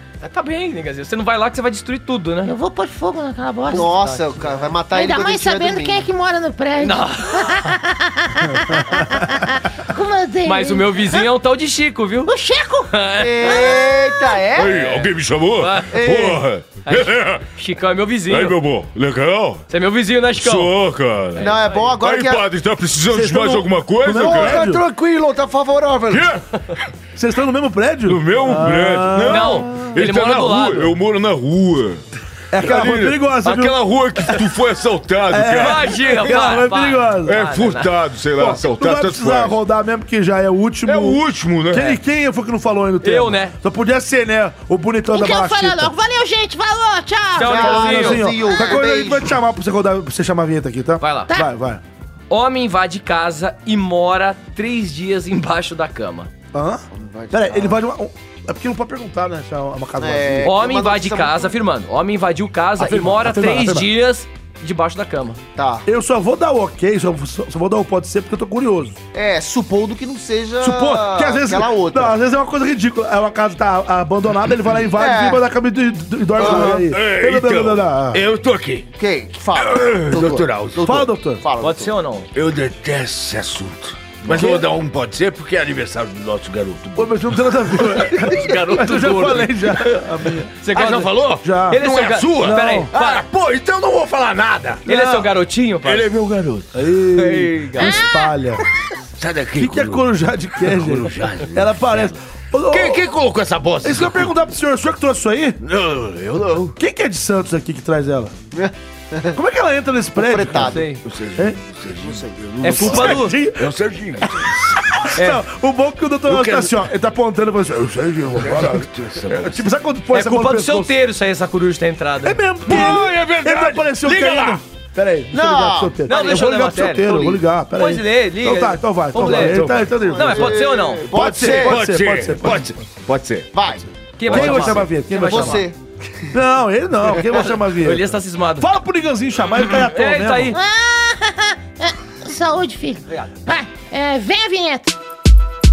Tá bem, Nigazinho. Você não vai lá que você vai destruir tudo, né? Eu vou pôr fogo naquela bosta. Nossa, o cara vai matar ele Ainda quando ele mais estiver sabendo dormindo. quem é que mora no prédio. Não. Como assim? Mas o meu vizinho é um tal de Chico, viu? O Chico! Eita, é? Ei, alguém me chamou? Ah. Porra! Chicão é meu vizinho. Aí, meu bom, legal? Você é meu vizinho, né, Chicão? Sou, cara. Não, é bom agora Aí, que... a- padre, tá precisando Vocês de mais tão no- alguma coisa, no meu cara? um prédio? tranquilo, tá favorável. Quê? Vocês estão no mesmo prédio? No meu prédio? Não, Não, ele, ele tá mora na do rua, lado. eu moro na rua. É aquela rua Ali, perigosa, viu? Aquela rua que tu foi assaltado, cara. Imagina, Aquela para, rua para. perigosa. É furtado, sei lá, Não vai é assaltado, tanto precisar faz. rodar mesmo, porque já é o último. É o último, né? Quem, quem foi que não falou ainda o tema? Eu, né? Só podia ser, né? O bonitão da Então eu Balachita. falo logo. Valeu, gente. Falou, tchau. Tchau, Fala, Nigazinho. Leozinho. Leozinho, Qualquer um coisa a gente beijo. vai te chamar pra você, rodar, pra você chamar a vinheta aqui, tá? Vai lá. Vai, vai. Homem invade casa e mora três dias embaixo da cama. Hã? Peraí, ele vai de uma. É porque não pode perguntar, né? Se é uma casa É, vazia. homem uma invade notícia casa, afirmando. Homem invadiu casa Afirma, e mora afirma, três afirma. dias debaixo da cama. Tá. Eu só vou dar o ok, só, só- só vou dar o pode ser porque eu tô curioso. É, supondo que não seja Supor que às vezes. Ah, aquela outra. Não, às vezes é uma coisa ridícula. É uma casa tá abandonada, ele vai lá, invade, É. Ah. vibra da cama e do- do- e dorme lá. aí. Não, É, não, não, não, então, não. eu tô aqui. Quem? Fala. Doutor Aldo. Fala, doutor. Fala, Pode ser doutor. ou não? Eu detesto esse assunto. Mas eu vou dar um pode ser porque é aniversário do nosso garoto. Ô, mas não tem nada a ver. Garoto Eu já gordo. falei já. A minha. Você Ah, gosta- não falou? Já. Ele não é, seu é ga- sua? Não. Peraí, Ah, para. pô, então eu não vou falar nada. Ele é seu garotinho, pai? Ele é meu garoto. Ei, espalha. Sai O daqui, que, que a coruja. Corujade quer, gente? Corujade. Ela parece. Ô, ô, Quem, quem colocou essa bosta? Isso que eu ia perguntar pro senhor, o senhor que trouxe isso aí? Não, eu não. Quem que é de Santos aqui que traz ela? Como é que ela entra nesse prédio? Não Fretado. sei. O Serginho, Hein? o Serginho, É culpa do... Serginho. É o Serginho. Não, o bom é que o doutor Nelson tá quero- assim, ó. Ele tá apontando pra você. Eu sei, Gil, vou falar. É, Tipo, sabe quando põe É essa mão no culpa do pescoço? solteiro isso aí, essa coruja ter entrado. É mesmo. porque Pô, ele- é verdade. Ele não apareceu Liga querendo. lá. Pera aí, deixa eu Não. ligar pro solteiro. Não, deixa eu vou ligar eu pro ler a matéria, solteiro, eu eu vou ligo. ligar, pera aí. Pode ler, liga. Então tá, então vai. Então Vamos vai, ler. então vai, então Não, mas pode ser ou não? Pode ser. Pode ser, pode ser. Pode ser. Vai. Quem Quem vai chamar? chamar a vinheta? Quem vai chamar? Você. Não, ele não. Quem vai chamar a O Elias vinheta? tá cismado. é- Fala pro Niganzinho chamar, ele tá aí à toa É, ele mesmo. tá aí. Saúde, filho. Obrigado. Vai, é, vem a vinheta.